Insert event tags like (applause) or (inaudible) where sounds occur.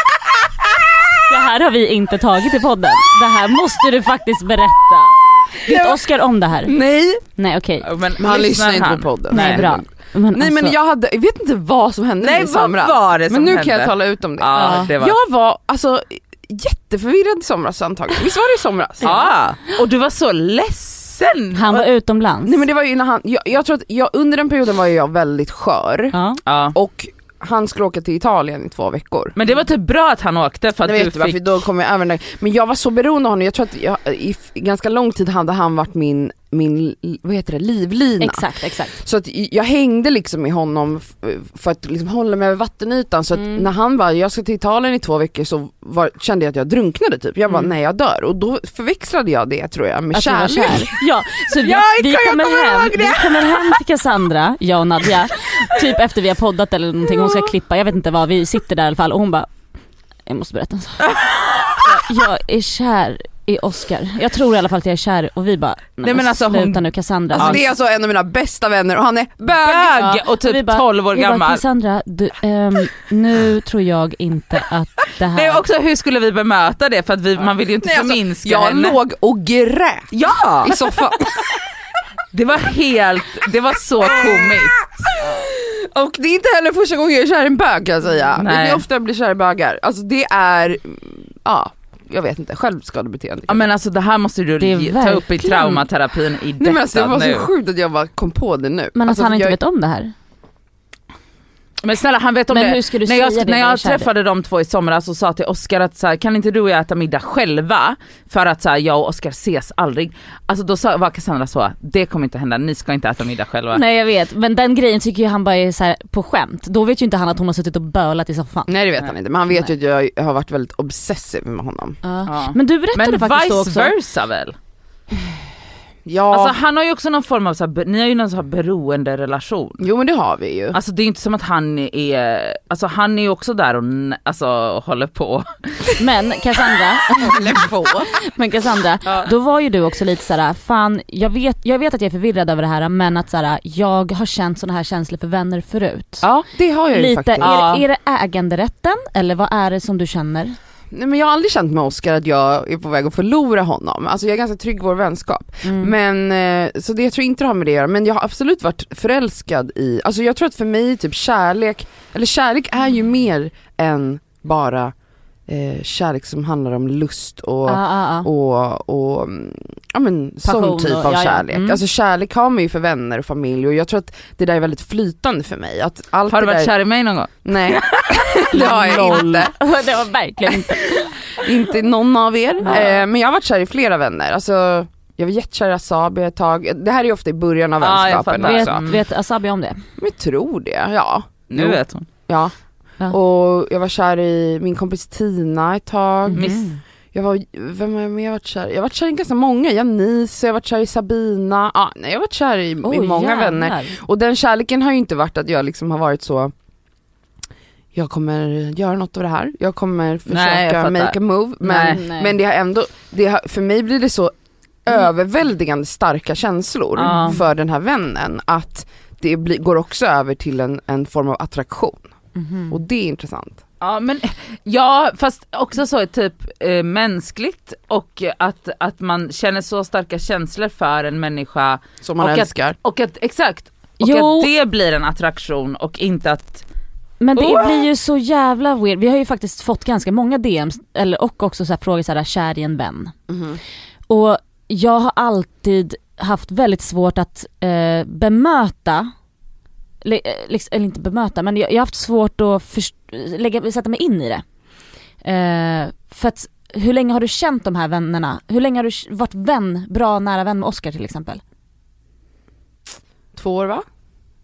Det här har vi inte tagit i podden. Det här måste du faktiskt berätta. Vet Oscar om det här? Nej, Nej okej. Men, men han lyssnar inte på podden. Nej bra. Men, Nej men alltså, jag hade, jag vet inte vad som hände Nej, mig i vad somras. var det som men nu kan hände? jag tala ut om det. Ja, Ja. det var... Jag var alltså jätteförvirrad i somras antagligen, visst var det i somras? Ja. Och du var så ledsen! Han var utomlands. Nej men det var ju när han, jag, jag tror att jag, under den perioden var ju jag väldigt skör Ja. ja. och han skulle åka till Italien i två veckor. Men det var typ bra att han åkte för att Jag vet du inte varför, fick... då kom jag över den där. Men jag var så beroende av honom, jag tror att jag, i f- ganska lång tid hade han varit min, min li- vad heter det, livlina. Exakt, exakt. Så att jag hängde liksom med honom f- för att liksom hålla mig över vattenytan så att Mm. när han bara jag ska till Italien i två veckor så var, kände jag att jag drunknade typ. Jag bara Mm. nej jag dör och då förväxlade jag det tror jag med Att du Alltså, var kärlek. kär. Ja, så vi, Ja, vi, jag kommer kommer hem, ihåg det. vi kommer hem till Cassandra, jag och Nadja, typ efter vi har poddat eller någonting, hon ska klippa, jag vet inte vad, vi sitter där i alla fall och hon bara Jag måste berätta en sak. Jag, jag är kär i Oscar. Jag tror i alla fall att jag är kär och vi bara Nej men alltså sluta hon- nu Cassandra. Alltså Vi- det är alltså en av mina bästa vänner och han är bög! Bög! Ja, Och vi typ bara- 12 år vi bara, gammal. Cassandra, du, ehm, nu tror jag inte att det här... Nej också hur skulle vi bemöta det för att vi, man vill ju inte Nej, alltså, förminska jag henne. låg och grät Ja! i (laughs) soffan. (laughs) Det var helt, det var så komiskt. och det är inte heller första gången jag är kär i en bög kan jag säga. Nej. Det är ofta jag blir kär i bögar. Alltså det är, ja jag vet inte, självskadebeteende. Ja men alltså det här måste du Det är ge- ta upp i verkligen- traumaterapin i detta Nej men alltså det var nu. så sjukt att jag bara kom på det nu. men att Alltså, han inte jag, vet om det här. Men snälla han vet om Men det. hur ska du när jag, säga det när när du är jag kär i dig? träffade de två i somras och sa till Oskar att så här, kan inte du och jag äta middag själva? För att så här, jag och Oskar ses aldrig. Alltså då sa, var Cassandra så, det kommer inte hända, ni ska inte äta middag själva. Nej jag vet, men den grejen tycker ju han bara är så här på skämt. Då vet ju inte han att hon har suttit och bölat i soffan. Nej det vet han inte, men han vet ju att jag har varit väldigt obsessiv med honom. Ja. Ja. Men du berättade Men faktiskt då vice också. versa väl? Ja, Alltså han har ju också någon form av, så här, be- ni har ju någon sån här beroende relation. jo men det har vi ju. Alltså det är ju inte som att han är, alltså han är ju också där och n- alltså, håller på. Men Cassandra, Eller på. men Cassandra Ja. då var ju du också lite såhär, fan jag vet, jag vet att jag är förvirrad över det här men att såhär, jag har känt sådana här känslor för vänner förut. ja det har jag ju Lite, faktiskt. är, Ja. det- är det äganderätten eller vad är det som du känner? Nej, men jag har aldrig känt med Oscar att jag är på väg att förlora honom. Alltså jag är ganska trygg i vår vänskap. Mm. Men, eh, så det jag tror inte det har med det att göra, men jag har absolut varit förälskad i, alltså jag tror att för mig typ kärlek, eller kärlek är ju mer än bara eh, kärlek som handlar om lust och Ah, ah, ah. och, och mm, ja, men, Passion sån typ och- av ja, ja. kärlek. Mm. Alltså kärlek har man ju för vänner och familj och jag tror att det där är väldigt flytande för mig. Att allt (laughs) Har du det varit där, kär i mig någon gång? (laughs) Nej, (laughs) det har jag inte. det var verkligen inte. Inte någon av er. Eh, men jag har varit kär i flera vänner. Alltså, jag var jättekär i Asabi ett tag. Det här är ju ofta i början av Ja, jag vänskapen fattar. också. Vet, vet Asabi om det? Men jag tror det, ja. Nu Jo. vet hon. ja. Ja. Mm. Och jag var kär i min kompis Tina ett tag. Mm. Miss Jag var, vem har jag mer varit kär i? Jag har varit kär i ganska många, Janice, jag har varit kär i Sabina, ja, nej, jag har varit kär i, i Oj, många jävlar. vänner. Och den kärleken har ju inte varit att jag liksom har varit så jag kommer göra något av det här, jag kommer Nej, jag försöka fattar. make a move. Men, Nej. Mm. Nej. men det har ändå, det har, för mig blir det så överväldigande starka känslor Ja. för den här vännen att det blir, går också över till en, en form av attraktion. Mhm. Mm. Och det är intressant. Ja men ja fast också så är typ eh, mänskligt och att, att man känner så starka känslor för en människa Som man Och att- älskar. och att exakt, och Jo. att det blir en attraktion och inte att Men det Oh! blir ju så jävla weird. Vi har ju faktiskt fått ganska många DMs eller, och också så här frågor så här, kär i en vän. Och jag har alltid haft väldigt svårt att eh, bemöta, li- eh, liksom, eller inte bemöta men jag, jag har haft svårt att först- lägga, sätta mig in i det. Eh, för att hur länge har du känt de här vännerna? Hur länge har du k- varit vän, bra nära vän med Oscar till exempel? Två år va?